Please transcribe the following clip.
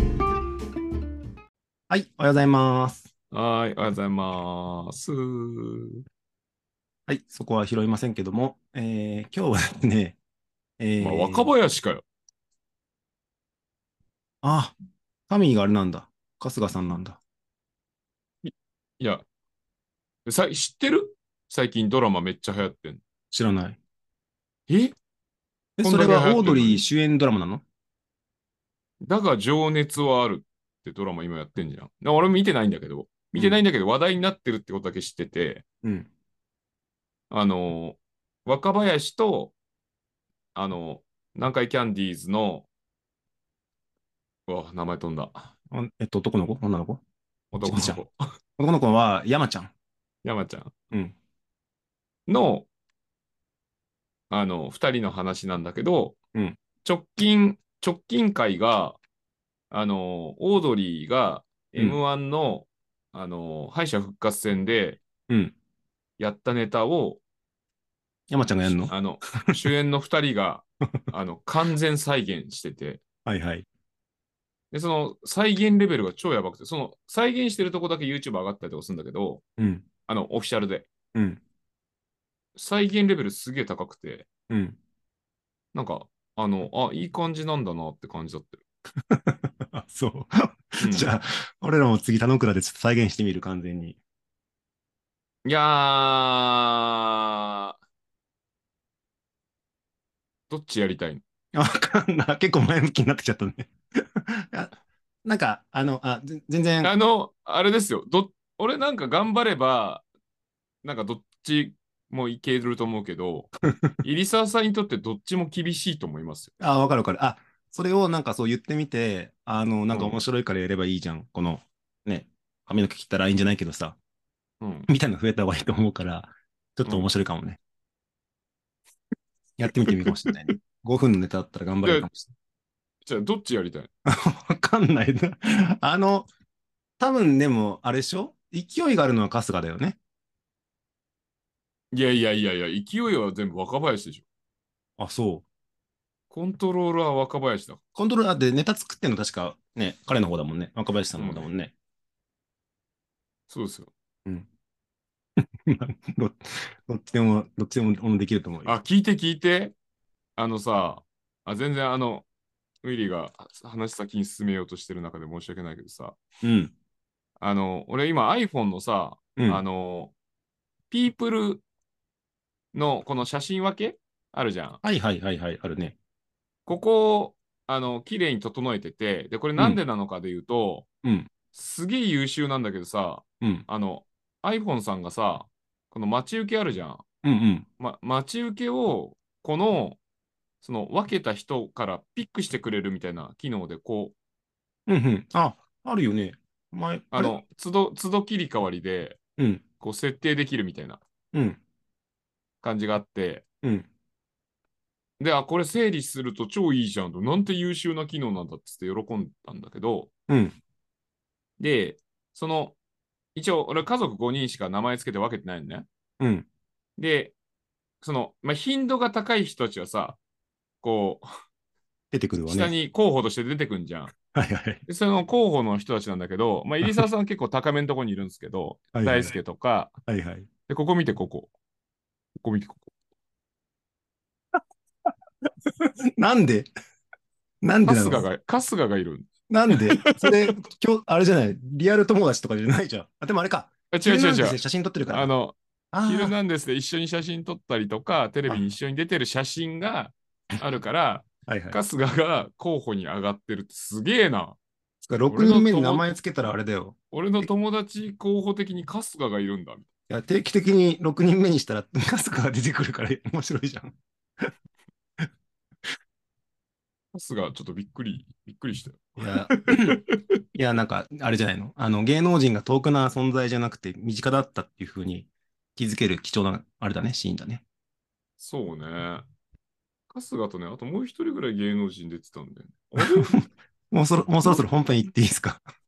はい、おはようございます。はい、おはようございます。はい、そこは拾いませんけども、えー、今日はですね、えー、林かよ。あ、タミーがあれなんだ。春日さんなんだ。いや、さ知ってる最近ドラマめっちゃ流行ってん知らない。ええ、こんそだけれは流行ってるのオにードリー主演ドラマなのだが情熱はあるってドラマ今やってんじゃん。な俺見てないんだけど、見てないんだけど話題になってるってことだけ知ってて、うん。あの、若林と、あの、南海キャンディーズの、うわ、名前飛んだ。あえっと、男の子女の子男じのいちゃ子、男の子は山ちゃん。山ちゃんうん。の、あの、二人の話なんだけど、うん直近、直近回が、あの、オードリーがうん M1 の、あの、敗者復活戦でうん。やったネタを、山ちゃんがやるのあの、主演の二人が、あの、完全再現してて、はいはい。で、その再現レベルが超やばくて、その再現してるとこだけ YouTube 上がったりとかするんだけど、うん。あの、オフィシャルで。うん。再現レベルすげえ高くて、うん。なんか、あの、あ、いい感じなんだなって感じだったよ。あ そう。 うんじゃあ、俺らも次、田之倉でちょっと再現してみる、完全に。 いやー、どっちやりたいのあわかんない。結構前向きになってきちゃったね。 あなんか、あの、あ、ぜ全然。あの、あれですよ。ど、俺なんか頑張れば、なんかどっちもいけると思うけど、入澤さんにとってどっちも厳しいと思いますよ。あ、わかるわかる。あ、それをなんかそう言ってみて、あの、なんかうん面白いからやればいいじゃん。この、ね、髪の毛切ったらいいんじゃないけどさ、うん。みたいなの増えた方がいいと思うから、ちょっと面白いかも ね。やってみてもいいかもしれないね。5分のネタだったら頑張れるかもしじゃあ、どっちやりたいれない。 わかんないな。あの、多分でも、あれでしょ勢いがあるのは春日だよね。いやいやいやいや、勢いは全部若林でしょ。あ、そう。コントロールは若林だ。コントローラーでネタ作ってんの確かね、彼の方だもんね。若林さんの方だもんね。そうですよ。 どどっちでも、どっちでもできると思うよ。あ、聞いて聞いて。あのさ、あ全然あの、ウィリーが話先に進めようとしてる中で申し訳ないけどさ、うん。あの、俺今 iPhone のさ、うんあの、ピープルのこの写真分けあるじゃん。はいはいはいはい、あるね。ここを、あの、綺麗に整えてて、で、これなんでなのかで言うと、うんすげえ優秀なんだけどさ、うん。あの、iPhone さんがさ、この待ち受けあるじゃん。うんうん。ま、待ち受けを、この、その分けた人からピックしてくれるみたいな機能で、こう、うんうん。あ、あるよね。前、あの、都度、都度切り替わりで、れ、うん。こう、設定できるみたいなうん。感じがあって、うん。で、あ、これ整理すると超いいじゃんと、なんて優秀な機能なんだっつって喜んだんだけど、うん。で、その、一応、俺家族5人しか名前つけて分けてないのね。うん。で、その、まあ、頻度が高い人たちはさ、こ出てくるう、わ下ね。に候補として出てくんじゃん。はいはい。で、その候補の人たちなんだけど、まあ、入澤さん結構高めのとこにいるんですけど、 はいはい大輔とか、はいはい。で、ここ見て、ここ。ここ見て、ここ。 なんでなんでな春の日が、春日がいる。なんでそれ、今日、あれじゃない、リアル友達とかじゃないじゃん。あ、でもあれか。あ違う違うヒルナンデス違でう。写真撮ってるから。あ、の、あヒルーナンデスで一緒に写真撮ったりとか、テレビに一緒に出てる写真があるから、はいはい。春日が候補に上がってるってすげえな。 6人目に名前つけたらあれだよ。俺の友達候補的に春日がいるんだ。いや、定期的に6人目にしたら、カスカが出てくるから面白いじゃん。春日、ちょっとびっくり、びっくりしたよ。い や、いや、なんか、あれじゃないの。あの、芸能人が遠くな存在じゃなくて、身近だったっていうふうに気づける貴重な、あれだね、シーンだね。そうね。春日とね、あともう一人ぐらい芸能人出てたんだよね。もうそろ、もうそろそろ本編行っていいですか